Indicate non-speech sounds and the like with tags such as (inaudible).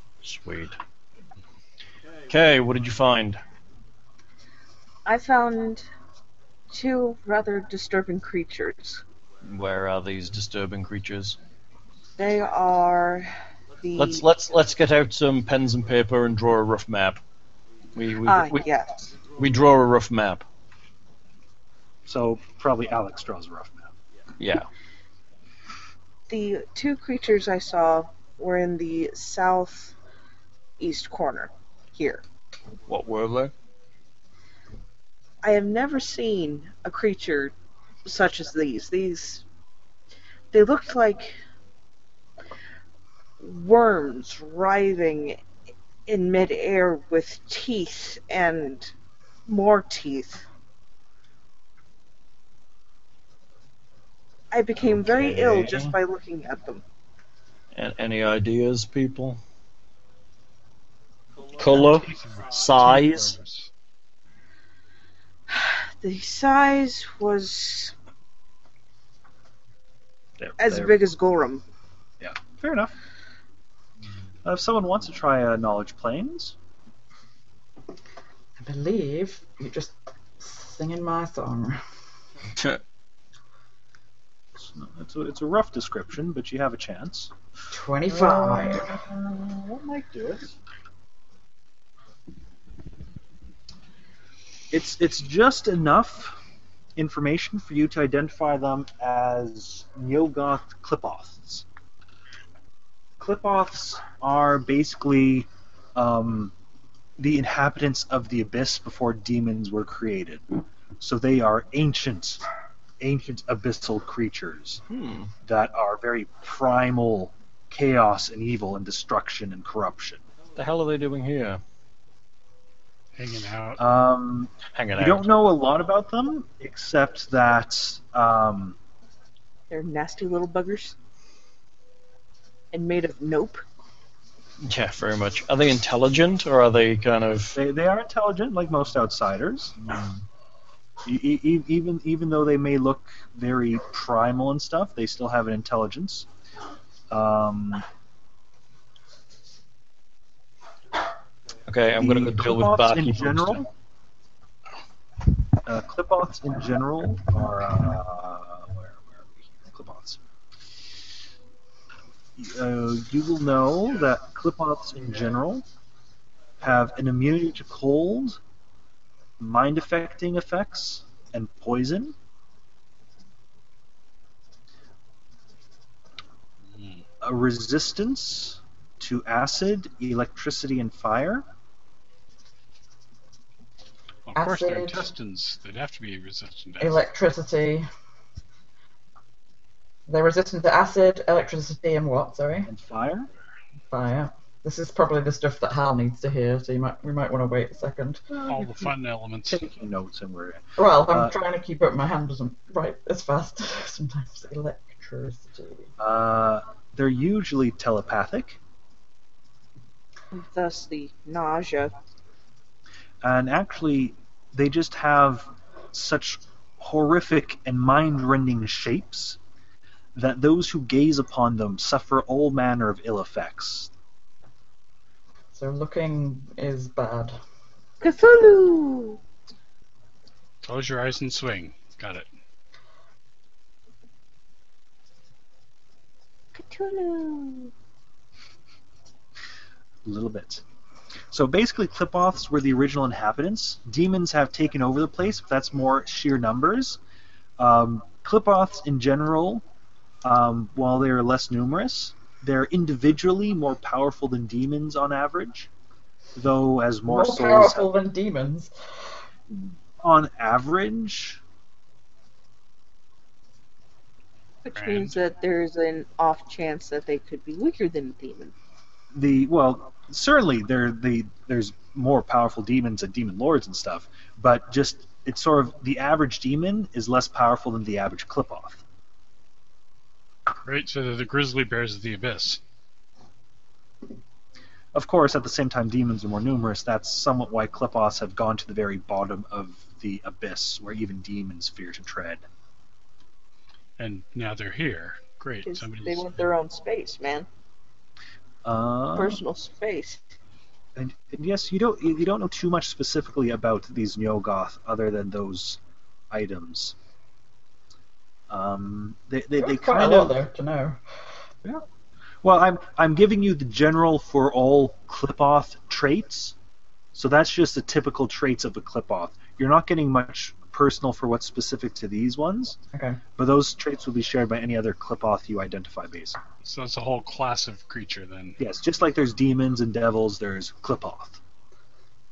Sweet. Okay, what did you find? I found two rather disturbing creatures. Where are these disturbing creatures? They are the Let's let's let's get out some pens and paper and draw a rough map. We we, ah we, yes. we draw a rough map. So probably Alex draws a rough map. Yeah. The two creatures I saw were in the southeast corner here. What were they? I have never seen a creature such as these. These they looked like worms writhing in midair with teeth and more teeth. I became very ill Okay. just by looking at them. A- any ideas, people? Color, size. The size was They're- as they're- big as Gorham. Fair enough. Uh, if someone wants to try uh, knowledge planes, I believe you're just singing my song. it's, it's, a, it's a rough description, but you have a chance. 25. What might do it? It's it's just enough information for you to identify them as Neogoth Clipoths. Clipoths are basically um, the inhabitants of the abyss before demons were created. So they are ancient, ancient abyssal creatures Hmm. that are very primal chaos and evil and destruction and corruption. The hell are they doing here? hanging out. Um, Hanging you out. don't know a lot about them, except that um, They're nasty little buggers. And made of nope. Yeah, very much. Are they intelligent or are they kind of? they, they are intelligent, like most outsiders. E- e- e- even even though they may look very primal and stuff, they still have an intelligence. Um, Okay, I'm gonna go the deal with Clipoths Barkeep. in next time. general. Uh, Clipoths in general are uh, where, where are we? Clipoths. Uh, you will know that Clipoths in general have an immunity to cold, mind affecting effects, and poison. Hmm. A resistance to acid, electricity, and fire. Of course, their Acid. intestines. They'd have to be resistant. to acid. Electricity. They're resistant to acid, electricity, and what? Sorry, and fire. fire. This is probably the stuff that Hal needs to hear, so you might we might want to wait a second. All the fun elements. Taking notes and we're Well, I'm Uh, trying to keep up. My hand doesn't write as fast (laughs) sometimes. Electricity. uh, they're usually telepathic, Thus the nausea. and actually they just have such horrific and mind-rending shapes that those who gaze upon them suffer all manner of ill effects. So looking is bad. Cthulhu! Close your eyes and swing. Got it. Cthulhu! A little bit. So basically, Clipoths were the original inhabitants. Demons have taken over the place, but that's more sheer numbers. Um, Clipoths in general, um, while they are less numerous, they're individually more powerful than demons on average. Though, as more, More, souls powerful than demons. on average, Which Grand. means that there's an off chance that they could be weaker than a demon. the well certainly there the there's more powerful demons and demon lords and stuff but just it's sort of the average demon is less powerful than the average clipoff Right, so they're the grizzly bears of the abyss. of course at the same time demons are more numerous that's somewhat why clipoffs have gone to the very bottom of the abyss where even demons fear to tread And now they're here. Great. 'Cause Somebody's They want their own space, man. Uh-huh. uh, Personal space. and, and yes you don't you don't know too much specifically about these Nyogoth other than those items um, they, they, they There's quite a kind lot of there to know. Well, I'm I'm giving you the general for all clip-off traits. So that's just the typical traits of a clip-off. You're not getting much personal for what's specific to these ones, Okay. but those traits will be shared by any other clip-off you identify based. so it's a whole class of creature then. Yes, just like there's demons and devils, there's clip-off.